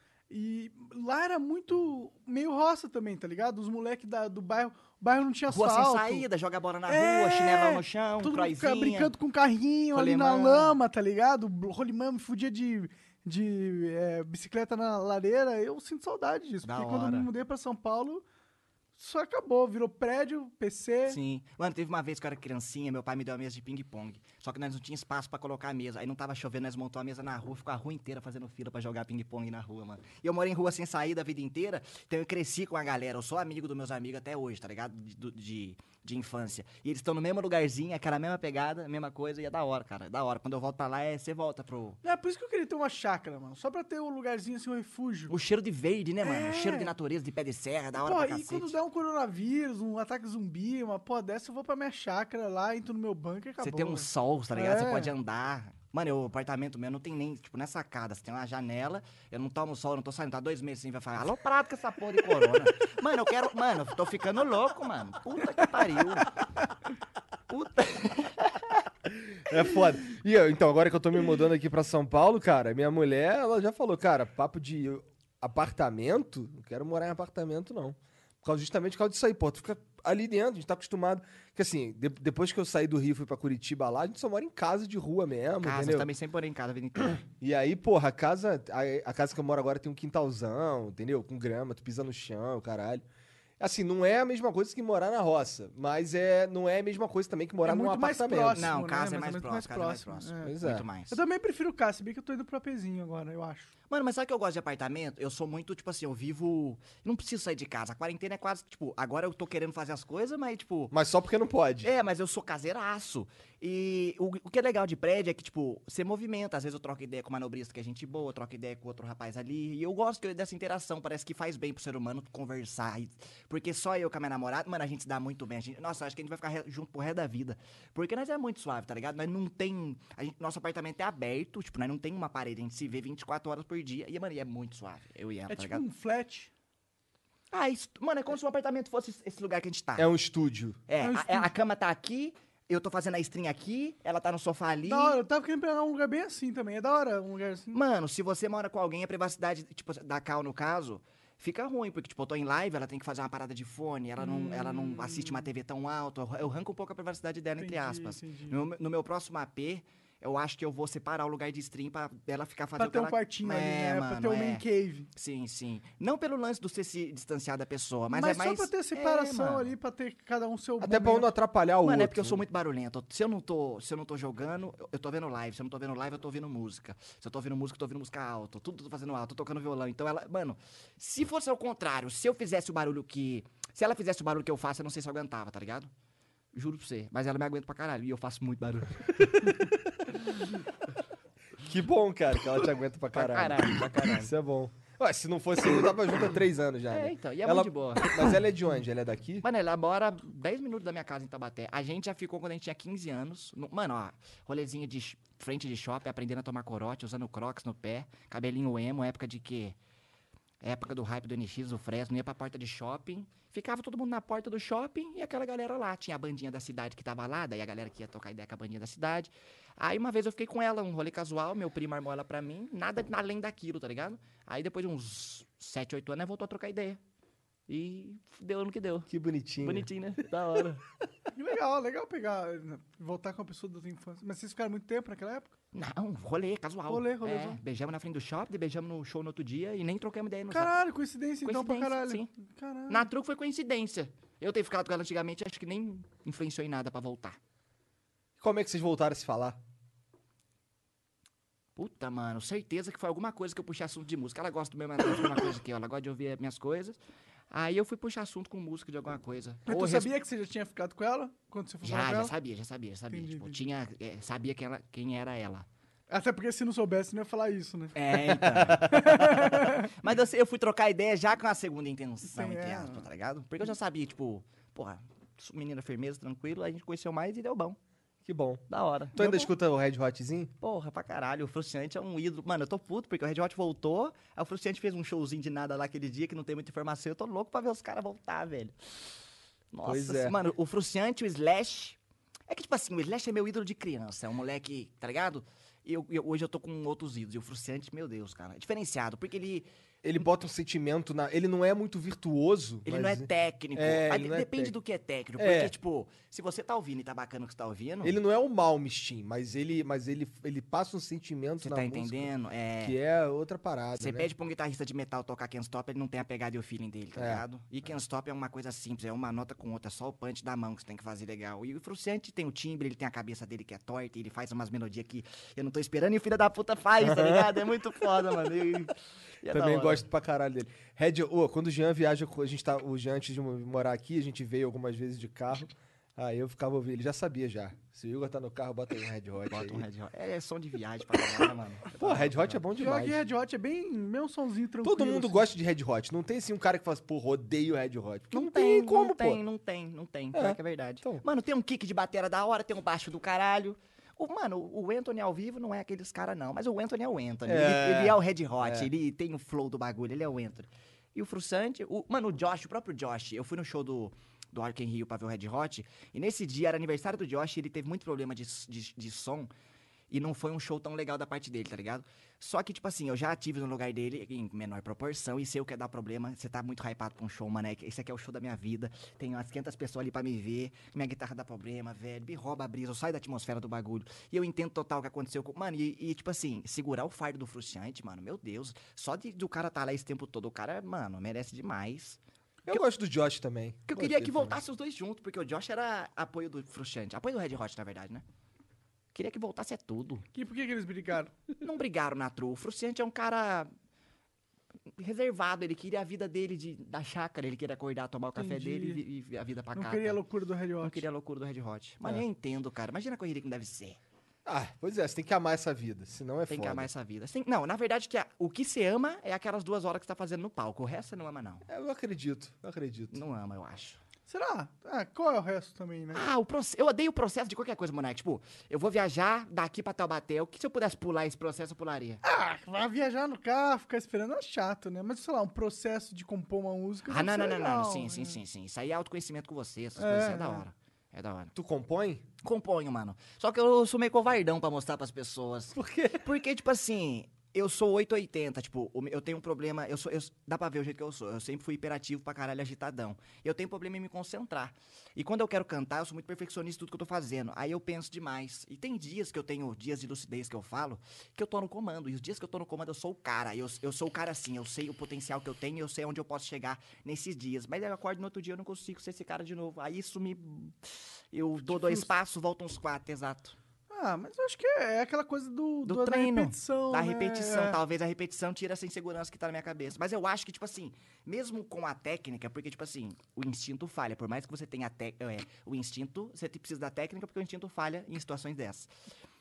E lá era muito meio roça também, tá ligado? Os moleques do bairro, o bairro não tinha Rua asfalto. sem assim, saída, joga bola na É, rua, chinelão no chão, Todo mundo croizinha. ficava brincando com um carrinho ali na rolemã. lama, tá ligado? Bl- Rolimã me fudia de, de é, bicicleta na lareira. Eu sinto saudade disso. Da porque quando eu me hora. mudei pra São Paulo, só acabou. Virou prédio, PC. Sim. Mano, teve uma vez que eu era criancinha, meu pai me deu uma mesa de ping-pong. Só que nós não tinha espaço pra colocar a mesa. Aí não tava chovendo, nós montou a mesa na rua, ficou a rua inteira fazendo fila pra jogar ping-pong na rua, mano. E eu morei em rua sem saída a vida inteira, então eu cresci com a galera. Eu sou amigo dos meus amigos até hoje, tá ligado? De, do- de, de infância. E eles estão no mesmo lugarzinho, aquela mesma pegada, mesma coisa, e é da hora, cara. É da hora. Quando eu volto pra lá, é você volta pro. É por isso que eu queria ter uma chácara, mano. Só pra ter um lugarzinho assim, um refúgio. O cheiro de verde, né, mano? É. O cheiro de natureza, de pé de serra, é da hora Pô, pra e cacete. quando der um coronavírus, um ataque zumbi, uma porra dessa, eu vou pra minha chácara lá, entro no meu banco e acabou. Você tem um mano. sol, tá ligado? Você É. pode andar. Mano, eu, o apartamento meu não tem nem, tipo, nessa sacada. Você tem uma janela, eu não tomo sol, eu não tô saindo. Tá dois meses sem vai falar, alô, prato com essa porra de corona. mano, eu quero. Mano, eu tô ficando louco, mano. Puta que pariu. Puta. É foda. E eu, então, agora que eu tô me mudando aqui pra São Paulo, cara, minha mulher, ela já falou, cara, papo de apartamento, não quero morar em apartamento, não. Por causa, justamente por causa disso aí, pô. Tu fica ali dentro, a gente tá acostumado. Porque assim, de- depois que eu saí do Rio e fui pra Curitiba lá, a gente só mora em casa de rua mesmo, Casa, eu entendeu? também sempre morei em casa a vida inteira. E aí, porra, a casa, a, a casa que eu moro agora tem um quintalzão, entendeu? Com grama, tu pisa no chão, caralho. Assim, não é a mesma coisa que morar na roça, mas é, não é a mesma coisa também que morar É num muito mais apartamento. próximo, não, né? casa é Mais mais ou menos próximo, mais casa é mais próximo, próximo. é. Pois é. Muito mais. Eu também prefiro o Cássio, bem que eu tô indo pro apezinho agora, eu acho. Mano, mas sabe que eu gosto de apartamento? Eu sou muito, tipo assim, eu vivo. Não preciso sair de casa. A quarentena é quase, tipo, agora eu tô querendo fazer as coisas, mas, tipo, Mas só porque não pode. É, mas eu sou caseiraço. E o, o que é legal de prédio é que, tipo, você movimenta. Às vezes eu troco ideia com o manobrista, que é gente boa, eu troco ideia com outro rapaz ali. E eu gosto que- dessa interação. Parece que faz bem pro ser humano conversar. e- porque só eu com a minha namorada, mano, a gente se dá muito bem. A gente, nossa, acho que a gente vai ficar re- junto pro resto da vida. Porque nós é muito suave, tá ligado? Nós não tem. a gente- nosso apartamento é aberto, tipo, nós não tem uma parede. A gente se vê 24 horas por dia. E, mano, e é muito suave. Eu e ela, É tá tipo ligado? um flat. Ah, isso, mano, é como se o apartamento fosse esse- esse lugar que a gente tá. É um estúdio. É, É um a, estúdio. a cama tá aqui, eu tô fazendo a string aqui, ela tá no sofá ali. Da hora, eu tava querendo pegar um lugar bem assim também. É da hora um lugar assim. Mano, se você mora com alguém, a privacidade, tipo, da Cal, no caso, fica ruim, porque, tipo, eu tô em live, ela tem que fazer uma parada de fone, ela Hum. não, ela não assiste uma TV tão alta, eu arranco um pouco a privacidade dela, entre Entendi, aspas. entendi. No, meu- no meu próximo AP, eu acho que eu vou separar o lugar de stream pra ela ficar Pra ter fazendo o que um ela- quartinho ali, É, né? pra mano, ter um é. main cave. Sim, sim. Não pelo lance do você se distanciar da pessoa, mas, Mas, é mais... só pra ter É, separação mano. ali, pra ter cada um seu Até pra um momento. não atrapalhar o Mano, outro. é porque eu sou muito barulhento. Se eu não tô, se eu não tô jogando, eu, eu tô vendo live. Se eu não tô vendo live, eu tô ouvindo música. Se eu tô ouvindo música, eu tô ouvindo música alto. Tudo tô fazendo alto, tô tocando violão. Então ela, mano, se fosse ao contrário, se eu fizesse o barulho que, se ela fizesse o barulho que eu faço, eu não sei se eu aguentava, tá ligado? Juro pra você, mas ela me aguenta pra caralho e eu faço muito barulho. Que bom, cara, que ela te aguenta pra Pra caralho. caralho, pra caralho. Isso é bom. Ué, se não fosse eu, tava junto há três anos já. né? É, então, e é Ela- muito de boa. Mas ela é de onde? Ela é daqui? Mano, ela mora 10 minutos da minha casa em Tabaté. A gente já ficou quando a gente tinha 15 anos. No- mano, ó, rolezinho de sh- frente de shopping, aprendendo a tomar corote, usando crocs no pé, cabelinho emo, época de quê? Época do hype do NX, do Fresno, ia pra porta de shopping. Ficava todo mundo na porta do shopping e aquela galera lá. Tinha a bandinha da cidade que tava lá, daí a galera que ia tocar ideia com a bandinha da cidade. Aí uma vez eu fiquei com ela, um rolê casual, meu primo armou ela pra mim, nada além daquilo, tá ligado? Aí depois de uns 7, 8 anos, ela voltou a trocar ideia. E deu no que deu. Que bonitinho. Bonitinho, né? Da hora. Legal, legal pegar, voltar com a pessoa da tua infância. Mas vocês ficaram muito tempo naquela época? Não, rolê, casual. Rolê, rolê, É, rolê. beijamos na frente do shopping, beijamos no show no outro dia e nem trocamos ideia no zap. Caralho, coincidência, então pra caralho. Coincidência, Caralho. Na truco foi coincidência. Eu ter ficado com ela antigamente, acho que nem influenciou em nada pra voltar. Como é que vocês voltaram a se falar? Puta, mano, certeza que foi alguma coisa que eu puxei assunto de música. Ela gosta do mesmo assunto de alguma coisa que eu, ela gosta de ouvir minhas coisas. Aí eu fui puxar assunto com música de alguma coisa. Mas Ou tu res- sabia que você já tinha ficado com ela? Quando você foi falar Já, com já ela? sabia, já sabia, já sabia. Entendi, tipo, entendi. tinha, é, sabia quem, ela, quem era ela. Até porque se não soubesse, não ia falar isso, né? É, então. Mas eu, sei- eu fui trocar ideia já com a segunda intenção, Sim, entre é. aspas, tá ligado? Porque eu já sabia, tipo, porra, sou menina firmeza, tranquilo, a gente conheceu mais e deu bom. Que bom. Da hora. Tu ainda Deu Tá bom. escuta o Red Hotzinho? Porra, pra caralho, o Fruciante é um ídolo. Mano, eu tô puto porque o Red Hot voltou, aí o Fruciante fez um showzinho de nada lá aquele dia que não tem muita informação, eu tô louco pra ver os caras voltar, velho. Nossa, Pois é. mano, o Fruciante, o Slash. É que, tipo assim, o Slash é meu ídolo de criança, é um moleque, tá ligado? E eu- eu- hoje eu tô com outros ídolos. E o Fruciante, meu Deus, cara, é diferenciado, porque ele, Ele bota um sentimento na. Ele não é muito virtuoso. ele mas não é técnico. É, Aí ele de- não é depende técnico. do que é técnico. É. Porque, tipo, se você tá ouvindo e tá bacana o que você tá ouvindo, Ele não é o mal Mistin, mas ele, mas ele, ele passa um sentimento você na tá música entendendo? É. que é outra parada, Você né? pede pra um guitarrista de metal tocar Can't Stop, ele não tem a pegada e o feeling dele, tá É. ligado? E Can't Stop é uma coisa simples, é uma nota com outra, é só o punch da mão que você tem que fazer legal. E o Fruciante tem o timbre, ele tem a cabeça dele que é torta, ele faz umas melodias que eu não tô esperando e o filho da puta faz, tá ligado? É muito foda, mano. E- e é da Também hora. gosto pra caralho dele. Red, ô, quando o Jean viaja, com- a gente tá, o Jean antes de mo- morar aqui, a gente veio algumas vezes de carro. Aí eu ficava ouvindo, ele já sabia já. Se o Igor tá no carro, bota aí um Red Hot. Bota um aí. Red Hot. É, é som de viagem pra caralho, mano. Pô, Red Hot é bom Pior demais. que Red Hot é bem, meio um sonzinho tranquilo. Todo mundo assim. gosta de Red Hot. Não tem assim um cara que fala assim, pô, rodeio Red Hot. Porque Não, não, tem, como, não pô. tem, não tem, não tem. Pior É. que é verdade. Então. Mano, tem um kick de batera da hora, tem um baixo do caralho. O, mano, o Anthony ao vivo não é aqueles caras, não. Mas o Anthony é o Anthony. É. Ele, ele é o Red Hot, É. ele tem o flow do bagulho, ele é o Anthony. E o Frustrante, o, mano, o Josh, o próprio Josh, eu fui no show do, do Rock in Rio pra ver o Red Hot, e nesse dia era aniversário do Josh, e ele teve muito problema de, s- de, de som, e não foi um show tão legal da parte dele, tá ligado? Só que, tipo assim, eu já tive no lugar dele em menor proporção e sei o que é dar problema. Você tá muito hypado com um show, mano. é que Esse aqui é o show da minha vida. Tem umas 500 pessoas ali pra me ver. Minha guitarra dá problema, velho. Me rouba a brisa. Eu saio da atmosfera do bagulho. E eu entendo total o que aconteceu com. Mano, e, e, tipo assim, segurar o fardo do frustrante, mano, meu Deus. Só de, do cara tá lá esse tempo todo, o cara, mano, merece demais. Eu gosto do Josh também. Porque eu Gosto queria dele que né? também. voltasse os dois juntos, porque o Josh era apoio do frustrante. Apoio do Red Hot, na verdade, né? Queria que voltasse é tudo E por que, que eles brigaram? não brigaram na tru. O Fruciante é um cara reservado, ele queria a vida dele de, da chácara, ele queria acordar, tomar o café Entendi. dele e vi- e vi- a vida pacata. Não queria a loucura do Red Hot. tá. Não queria a loucura do Red Hot. Mas É. eu entendo, cara. Imagina a corrida que não deve ser. Ah, pois é, você tem que amar essa vida, senão é tem foda. que amar essa vida. Você tem- não, na verdade, que a- o que você ama é aquelas duas horas que você tá fazendo no palco. O resto você não ama, não. É, Eu acredito, eu acredito. Não ama, eu acho. Será? Ah, qual é o resto também, né? Ah, o proce- eu odeio o processo de qualquer coisa, Monark. Tipo, eu vou viajar daqui pra Taubaté. O que se eu pudesse pular esse processo, eu pularia? Ah, vai viajar no carro, ficar esperando é chato, né? Mas sei lá, um processo de compor uma música. Ah, deve não, ser não, não, não, legal, não. Sim, sim, né? sim, sim. Isso aí é autoconhecimento com você, essas É, coisas é da é. hora. É da hora. Tu compõe? Componho, mano. Só que eu sou meio covardão pra mostrar pras pessoas. Por quê? Porque, tipo assim, eu sou 880, tipo, o me- eu tenho um problema, eu sou, eu- dá pra ver o jeito que eu sou, eu sempre fui hiperativo pra caralho, agitadão. Eu tenho problema em me concentrar. E quando eu quero cantar, eu sou muito perfeccionista em tudo que eu tô fazendo, aí eu penso demais. E tem dias que eu tenho, dias de lucidez que eu falo, que eu tô no comando, e os dias que eu tô no comando eu sou o cara, eu, eu sou o cara assim, eu sei o potencial que eu tenho, eu sei onde eu posso chegar nesses dias. Mas aí eu acordo no outro dia, eu não consigo ser esse cara de novo, aí isso me... Eu dou dois passos, volto uns quatro, exato. Ah, mas eu acho que é aquela coisa do, Do do- treino, da repetição. Da né? repetição, É. talvez a repetição tira essa insegurança que tá na minha cabeça. Mas eu acho que, tipo assim, mesmo com a técnica, porque, tipo assim, o instinto falha. Por mais que você tenha a tec- é, o instinto, você te- precisa da técnica porque o instinto falha em situações dessas.